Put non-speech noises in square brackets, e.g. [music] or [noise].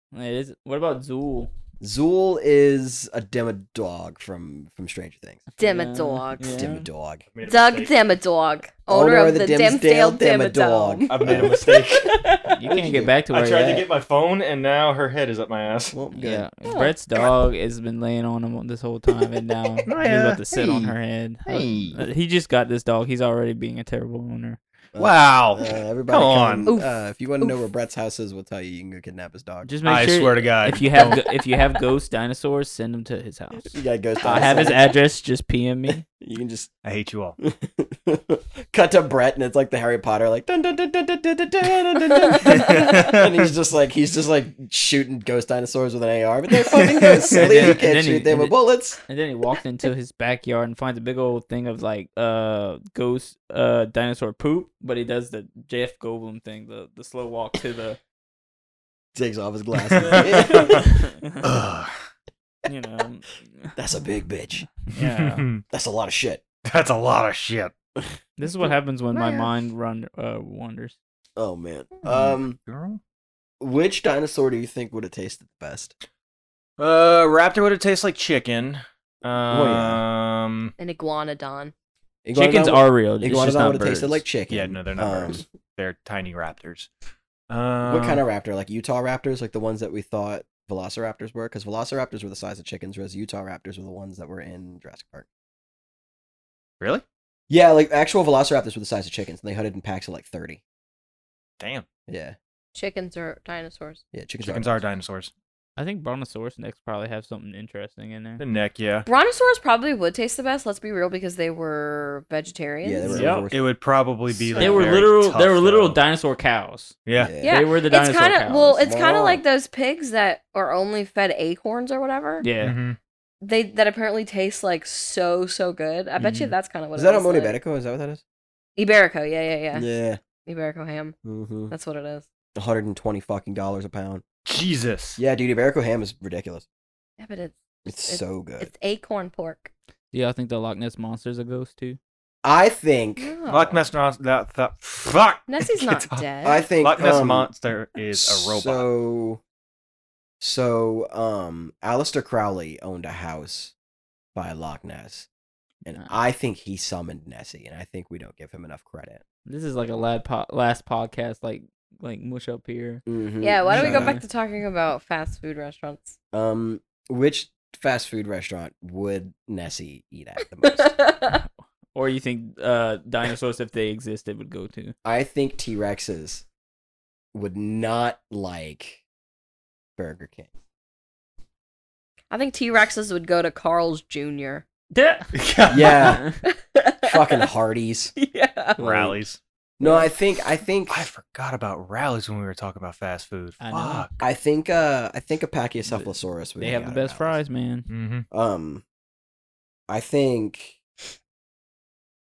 It is. What about Zool? Zool is a demodog from from Stranger Things. Demodog. Yeah. Demodog. I've made a Doug mistake. Demodog, owner, of the, Dimsdale Demodog. I've [laughs] made a mistake. You can't get back to where I tried you're to at. get my phone, and now her head is up my ass. Well, good. Yeah, Oh. Brett's dog has been laying on him this whole time, and now he's about to sit on her head. Uh, Hey. uh, He just got this dog. He's already being a terrible owner. Uh, [laughs] Wow! [laughs] Uh, everybody, Come come- on. Oof. Uh, if you want to know Oof. where Brett's house is, we'll tell you. You can go kidnap his dog. Just make I sure swear to God, if you have go- if you have ghost dinosaurs, send them to his house. [laughs] You gotta go. I have his address. Just PM me. You can just [laughs] I hate you all. cut to Brett, and it's like the Harry Potter, like dun dun dun dun dun dun dun dun dun, dun, dun. [laughs] and [laughs] he's just like he's just like shooting ghost dinosaurs with an AR, but [laughs] they're fucking ghosts. And Silly, then- you and can't then he- shoot them and with bullets. And then he walks into his backyard and finds a big old thing of like uh ghost uh dinosaur poop, but he does the Jeff Goldblum thing, the the slow walk to [laughs] the [laughs] Takes off his glasses. [laughs] Ugh. you know That's a big bitch. yeah. [laughs] That's a lot of shit. That's a lot of shit. This is what happens when my Meow. mind run uh wanders. Oh man. Mm-hmm. Um, Girl. which dinosaur do you think would have tasted the best? Uh, raptor would have tasted like chicken. Um, Oh, yeah. An iguanodon. Chickens Iguanodon- are real. It's just Iguanodon not would have tasted birds. like chicken. yeah, no, they're not Um, birds. They're tiny raptors. Um, What kind of raptor? Like Utah raptors, like the ones that we thought velociraptors were? Because velociraptors were the size of chickens, whereas Utah raptors were the ones that were in Jurassic Park. Really? Yeah, like actual velociraptors were the size of chickens, and they hunted in packs of like 30. Damn. Yeah. Chickens are dinosaurs. Yeah, chickens, Chickens are dinosaurs. I think Brontosaurus necks probably have something interesting in there. The neck, yeah. Brontosaurus probably would taste the best, let's be real, because they were vegetarians. Yeah, they were. Yep. herbivores. It would probably be. Like They were very literal tough, they were literal though. dinosaur cows. yeah. Yeah, They were the It's dinosaur kind of cows. well. It's kind Wow. of like those pigs that are only fed acorns or whatever. yeah. Mhm. They that apparently taste like so so good. I bet you Mhm. that's kind of what Is it that a is like. Monobetico? Is that what that is? Iberico, yeah, yeah, yeah, Yeah. Iberico ham. Mm-hmm. That's what it is. 120 fucking dollars a pound. Jesus. Yeah, dude, Iberico ham is ridiculous. Yeah, but it's It's, It's- so good. it's acorn pork. Do y'all think the Loch Ness monster's a ghost too? I think. No. Loch Ness monster. That, that, fuck. Nessie's [laughs] It's not a- dead. I think. Loch Ness um, monster is a robot. [laughs] So, so um, Aleister Crowley owned a house by Loch Ness, and Ah. I think he summoned Nessie, and I think we don't give him enough credit. This is like a lad po- last podcast, like like mush up here. yeah, why don't we go [laughs] Yeah. back to talking about fast food restaurants? Um, Which fast food restaurant would Nessie eat at the most? [laughs] Or you think uh, dinosaurs, if they existed, would go to? I think T Rexes would not like Burger King. I think T Rexes would go to Carl's Jr. Yeah. [laughs] [laughs] Yeah. [laughs] Fucking Hardee's. yeah. [laughs] Rallies. No, I think I think I forgot about rallies when we were talking about fast food. I know. Fuck. I think uh I think a Pachycephalosaurus would [laughs] They be have the out best of bounds. fries, man. Mm-hmm. Um I think